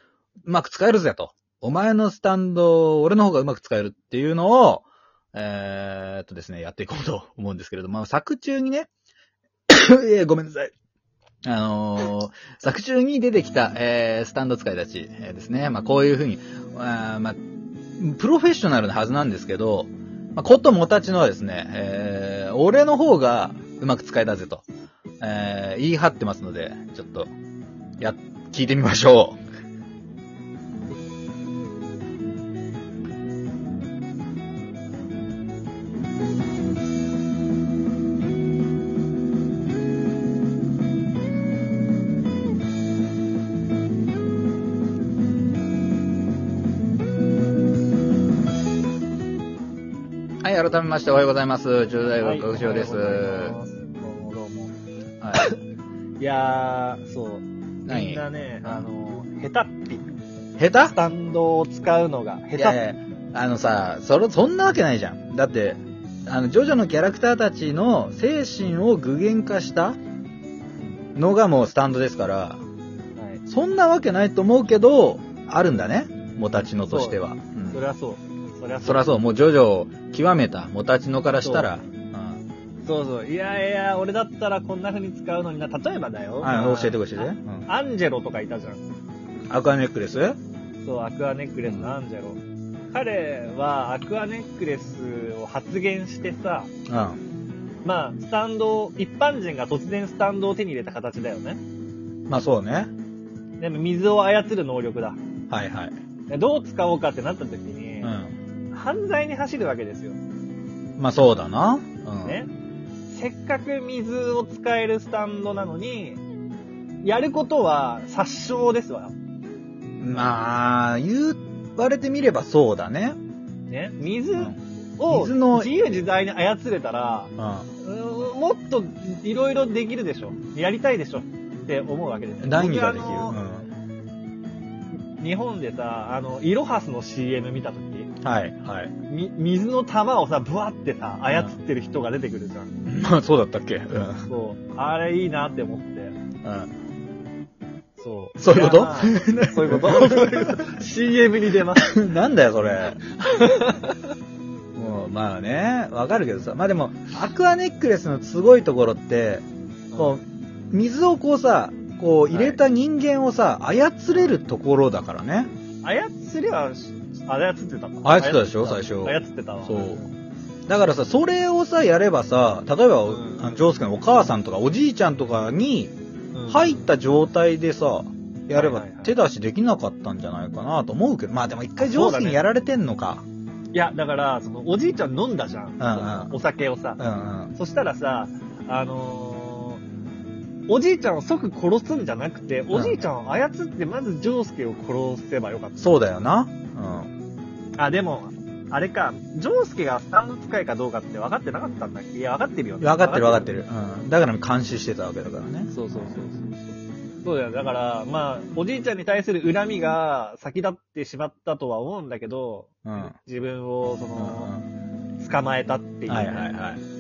うまく使えるぜと。お前のスタンドを俺の方がうまく使えるっていうのを、えーっとですね、やっていこうと思うんですけれども、まあ、作中にね、 えーごめんなさい。あのー作中に出てきた、えースタンド使いたち、えーですね。まあ、こういうふうに、あーまあ、プロフェッショナルなはずなんですけど、まあ、こともたちのはですね、えー俺の方がうまく使えたぜと、えー言い張ってますので、ちょっと、や、聞いてみましょう。はい、改めましておはようございます。中大学学長です。ははいおはようございますどうもどうも。いやー、そう。何みんなね、あの、下手っぴ。い、下スタンドを使うのが手い下手やいや、あのさ、それ、そんなわけないじゃん。だって、あの、ジョジョのキャラクターたちの精神を具現化したのがもうスタンドですから、はい。そんなわけないと思うけど、あるんだね。モタチノとしては。うんそりゃそう。そりゃそう。そりゃそう、もうジョジョを極めた、モタチノからしたら、そうそう。いやいや、俺だったらこんな風に使うのにな。例えばだよ。うんあまあ教えて教えて。うんアンジェロとかいたじゃん。アクアネックレスそう、アクアネックレスのアンジェロ。彼はアクアネックレスを発言してさ、うん。まあ、スタンドを、一般人が突然スタンドを手に入れた形だよね。まあそうね。でも水を操る能力だ。はいはい。どう使おうかってなった時に、うん。犯罪に走るわけですよ。まあそうだな。うん。ね。せっかく水を使えるスタンドなのに、やることは殺傷ですわ。まあ、言われてみればそうだね。ね。水うん。を水の自由自在に操れたら、うーんもっといろいろできるでしょ。やりたいでしょ。って思うわけですうよん、何ができる、僕あの日本でさ、あの、イロハスの CM 見た時うん。はいはい。み、水の玉をさ、ブワってさ、操ってる人が出てくるじゃん。 まあそうだったっけうん。そう。あれいいなって思って。うん。そう。そういうことやまあそうい うこと。CM に出ます。なん だよ、それ。もう、まあね、わかるけどさ。まあでも、アクアネックレスのすごいところって、こう、水をこうさ、こう入れた人間をさ、操れるところだからね。操りは、操ってたの操ってたでしょ最初操ってたわ。そう。だからさ、それをさ、やればさ、例えば、うんあのジョースケのお母さんとかおじいちゃんとかにうん。入った状態でさ、やればはいはいはい手出しできなかったんじゃないかなと思うけど、まあでも一回ジョースケにやられてんのか。いや、だから、その、おじいちゃん飲んだじゃん。んうんお酒をさう。んそしたらさ、あのー、おじいちゃんを即殺すんじゃなくて、おじいちゃんを操って、まずジョースケを殺せばよかっうん。そうだよな。うん。た。あ、でも、あれか、ジョースケがスタンド使いかどうかって分かってなかったんだっけいや、分かってるよね。わかってるわかってる。うん。だから監視してたわけだからね。そうそうそうそう。そうだよ。だから、まあ、おじいちゃんに対する恨みが先立ってしまったとは思うんだけど、うん。自分を、そうんの、捕まえたっていう、はいはいはい。